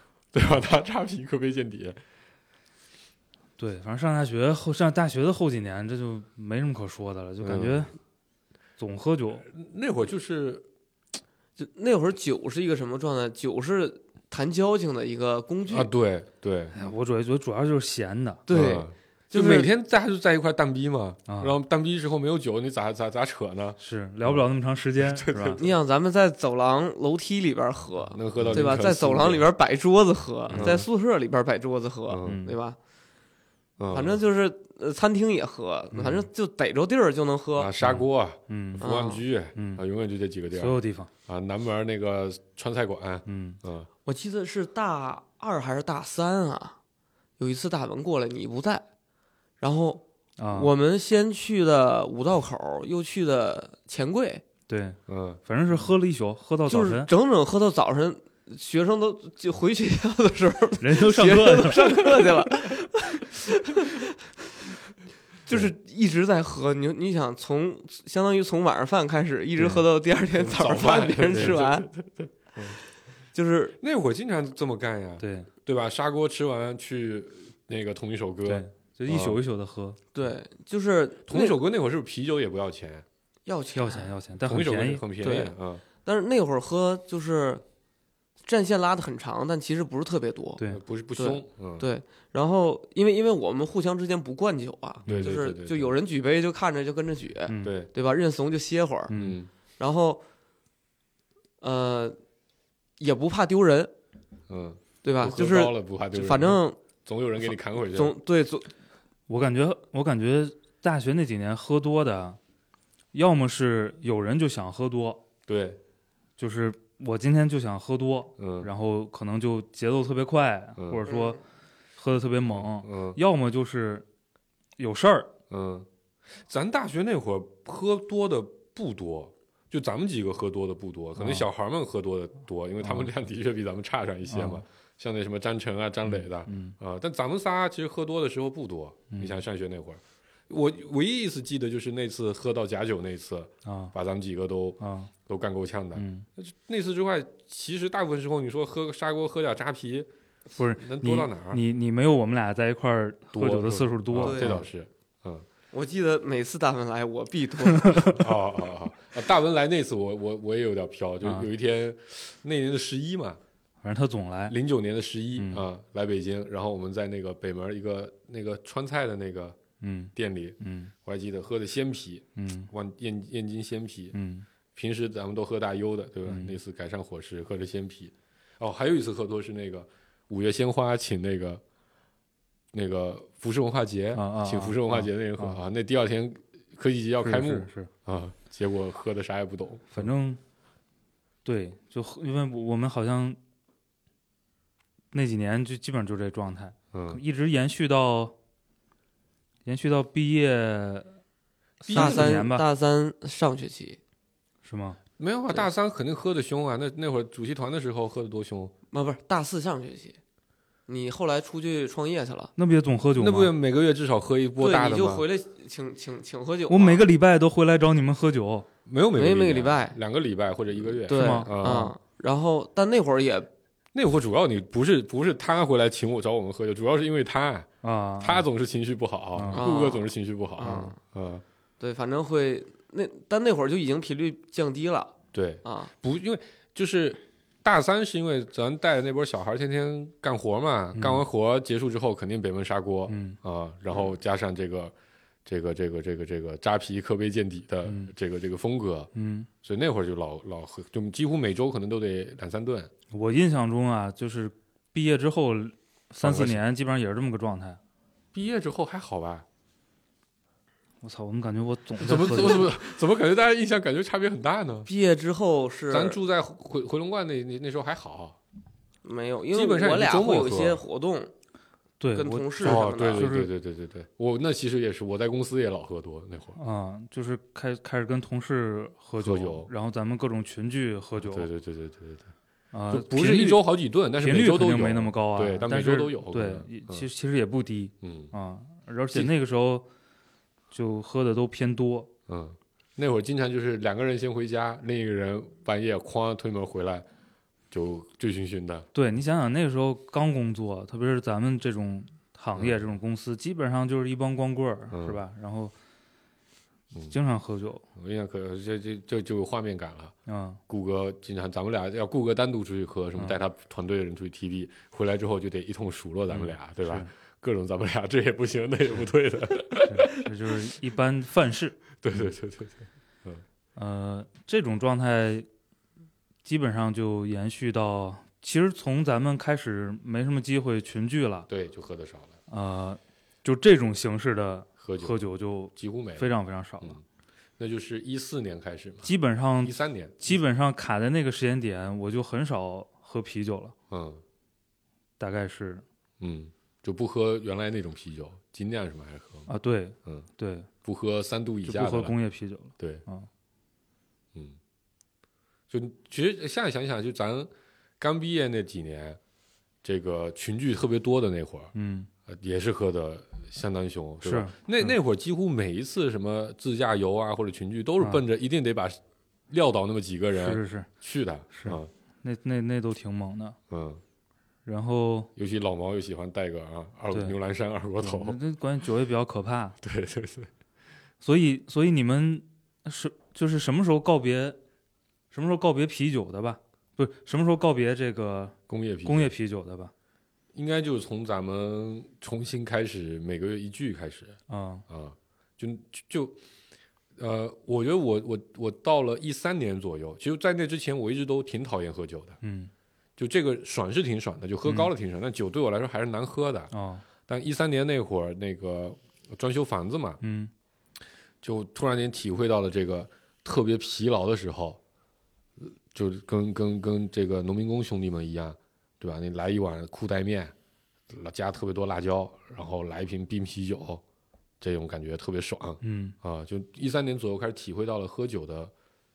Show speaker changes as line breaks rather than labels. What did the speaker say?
对吧？拿扎啤科杯见底，
对，反正上大学后上大学的后几年，这就没什么可说的了，就感觉总喝酒，
那会儿就是
就 那会儿酒是一个什么状态？酒是谈交情的一个工具，
啊，对对
哎我主要我主要就是闲的，
对，
嗯
就
就是每天大家就在一块蛋逼嘛，
啊
然后蛋逼之后没有酒，你咋咋咋扯呢？
是聊不了那么长时 间，是吧？
你想咱们在走廊楼梯里边喝，
能喝到
对吧？
凌
在
晨四五
走廊里
点，
边摆桌子喝，
嗯
在宿舍里边摆桌子喝，
嗯，
对吧？
嗯
反正就是呃，餐厅也喝，反正就逮着地儿就能喝
啊，。砂锅啊，
嗯
伏案居啊，
嗯，
永远就这几个地
所
儿
有地方，
啊，南门那个川菜馆，
嗯
嗯
我记得是大二还是大三啊，有一次大文过来，你不在，然后
啊，
我们先去的五道口，又去的钱柜，
对，
嗯，
反正是喝了一宿，喝到早
就是
晨，
整整喝到早晨，学生都就回学校的时候，
人都上
学
课
生
了
都上课去了，就是一直在喝。你你想从相当于从晚上饭开始，一直喝到第二天
对
早上
早
饭
饭
别人吃完
对，
就是
那会儿经常这么干呀，
对
对吧？砂锅吃完去那个同一首歌，
对，啊就一宿一宿的 喝，
对，就是
同一首歌那会儿是不是啤酒也不要钱？
那要钱
要钱要啊钱，但
同
很
一首歌
便宜，
很便
对
宜，嗯，
但是那会儿喝就是战线拉的很长，但其实不是特别多。
对，
不是不
对
凶，嗯，
对，然后因为因为我们互相之间不灌酒啊，
对
就
对对
是
对
就
对
有人举杯就看着就跟着举，
嗯，
对，
对吧？认怂就歇会儿，
嗯，
嗯
然后呃也不怕丢人，
嗯，
对吧？
喝
就是
高了不怕丢人
反正
总有人给你扛回去，
总对总
我感觉我感觉大学那几年喝多的，要么是有人就想喝多，
对，
就是我今天就想喝多，
嗯
然后可能就节奏特别快，
嗯
或者说喝的特别猛，
嗯
要么就是有事儿，
嗯，咱大学那会儿喝多的不多。就咱们几个喝多的不多，可能
嗯
啊
小孩们喝多的多，因为他们量的确比咱们差上一些
嗯
嘛。
啊
像那什么张晨啊、张磊的，
嗯
啊、但咱们仨其实喝多的时候不多。
嗯
你想上学那会儿，我唯一一次记得就是那次喝到假酒那次，
啊
把咱们几个都
啊
都干够呛的。
嗯，
那次之外，其实大部分时候你说喝个砂锅喝点扎啤，
不是
能
你
多到哪儿？
你你没有我们俩在一块儿喝酒的次数
啊
多，
对
这
啊
倒是。嗯，
我记得每次大文来我必 多
哦哦哦哦，大文来那次我我我也有点飘，就
啊
有一天，那年的十一嘛，
反正他总来，
零九年的十一
嗯
啊，来北京，然后我们在那个北门一个那个川菜的那个
嗯
店里，
嗯
我还记得喝的鲜啤，
嗯
万燕燕京鲜啤，
嗯
平时咱们都喝大优的，对吧？
嗯
那次改善伙食，喝着鲜啤。哦，还有一次喝多是那个五月鲜花，请那个那个服饰文化节，
啊啊
请服饰文化节那个喝
啊啊
啊那第二天科技节要开幕
是是是，
啊，结果喝的啥也不懂。
反正对，就喝因为我我们好像那几年就基本上就这状态，
嗯，
一直延续到延续到毕业
毕业
大
那
四
几
年
三
吧，
大三上学期
是吗？
没有啊，
对
大三肯定喝的凶啊。那那会儿主席团的时候喝的多凶，
啊不是大四上学期，你后来出去创业去了。
那不也总喝酒吗？
那不也啊每个月至少喝一波大
对，
的
你
吗？
就回来请请请喝酒嘛。
我每个礼拜都回来找你们喝酒，
没有每
没每
个
个礼拜
两个礼拜或者一个月。
对
是吗
啊
啊，然后但那会儿也
那会儿主要你不是不是他回来请我找我们喝酒，主要是因为他。
啊，
他总是情绪不好，
啊
顾哥总是情绪不好，
啊
嗯，
对，反正会那，但那会儿就已经频率降低了
对，
啊。
不，因为就是大三是因为咱带的那波小孩天天干活嘛，
嗯
干完活结束之后肯定北门砂锅啊、
嗯
然后加上这个这个这个这个这个扎啤科杯见底的
嗯
这个这个风格，
嗯，
所以那会儿就老老喝，就几乎每周可能都得两三顿，
我印象中啊，就是毕业之后三四
反过去
年，基本上也是这么个状态。
毕业之后还好吧？
我操，我们感觉我总在
怎么
喝酒
怎么怎么怎么感觉大家印象感觉差别很大呢？
毕业之后是
咱住在回回龙观那那那时候还好，
没有，因为
基本上
我
也是
俩
周末
会有一
喝
些活动，
对
跟
我
同事什
哦
么，
对
的，
对
就是
对对对对对，我那其实也是，我在公司也老喝多那会儿。
啊、就是开开始跟同事喝酒，
喝酒
然后咱们各种群聚喝酒，
对对对对对对对，
啊、
就不是一周好几顿，但是
频率
每
频率
周
肯
都
定
有，
没那么高啊，
对但
但
每周
是
都有可
对
能，
也
嗯
其实其实也不低
嗯
啊、而且
这
那个时候就喝的都偏多，
嗯，那会儿经常就是两个人先回家，另一个人半夜哐推门回来，就醉醺醺的，
对你想想那个时候刚工作，特别是咱们这种行业、这种公司，基本上就是一帮光棍儿、
嗯
是吧？然后
嗯
经常喝酒，
我印象可这这这就有画面感了。
啊、
顾哥经常，咱们俩要顾哥单独出去喝，什么
嗯
带他团队的人出去 TB，、回来之后就得一通数落咱们俩，对吧
嗯是？
各种咱们俩这也不行，那也不对的，
这就是一般范式。
对对对对对，
呃，这种状态基本上就延续到，其实从咱们开始没什么机会群聚了，
对就喝的少了，
呃，就这种形式的
喝酒
喝酒就
几乎没了
非，常非常少了，
嗯，那就是一四年开始嘛，
基本上
一三年，
基本上卡在那个时间点，我就很少喝啤酒了，
嗯，
大概是
嗯，就不喝原来那种啤酒，精酿什么还是喝，
啊，对，
嗯，
对，
不喝三度以
就
下
不
的
喝
了
工业啤酒了。
对，
嗯
嗯，就其实现在想想，就咱刚毕业那几年，这个群聚特别多的那会儿，
嗯，
呃也是喝的相当凶，对
是
吧那
嗯
那会儿几乎每一次什么自驾游啊或者群聚，都是
啊
奔着一定得把撂倒那么几个
是
人
是是，
去的，
是
嗯
那那那都挺猛的。
嗯，
然后
尤其老毛又喜欢带个啊二
对
牛栏山二锅头，
嗯那关键酒也比较可怕，
对对对，
所以所以你们是就是什么时候告别，什么时候告别啤酒的吧？不是什么时候告别这个
工业啤酒
工业啤酒的吧？
应该就是从咱们重新开始每个月一聚开始，
啊、
啊，就就呃，我觉得我我我到了一三年左右，其实在那之前我一直都挺讨厌喝酒的，
嗯，
就这个爽是挺爽的，就喝高了挺爽，但酒对我来说还是难喝的。
哦，
但一三年那会儿，那个装修房子嘛，
嗯，
就突然间体会到了这个特别疲劳的时候，呃就跟跟跟这个农民工兄弟们一样，对吧？你来一碗裤带面，加特别多辣椒，然后来一瓶冰啤酒，这种感觉特别爽。
嗯，
啊，就一三年左右开始体会到了喝酒的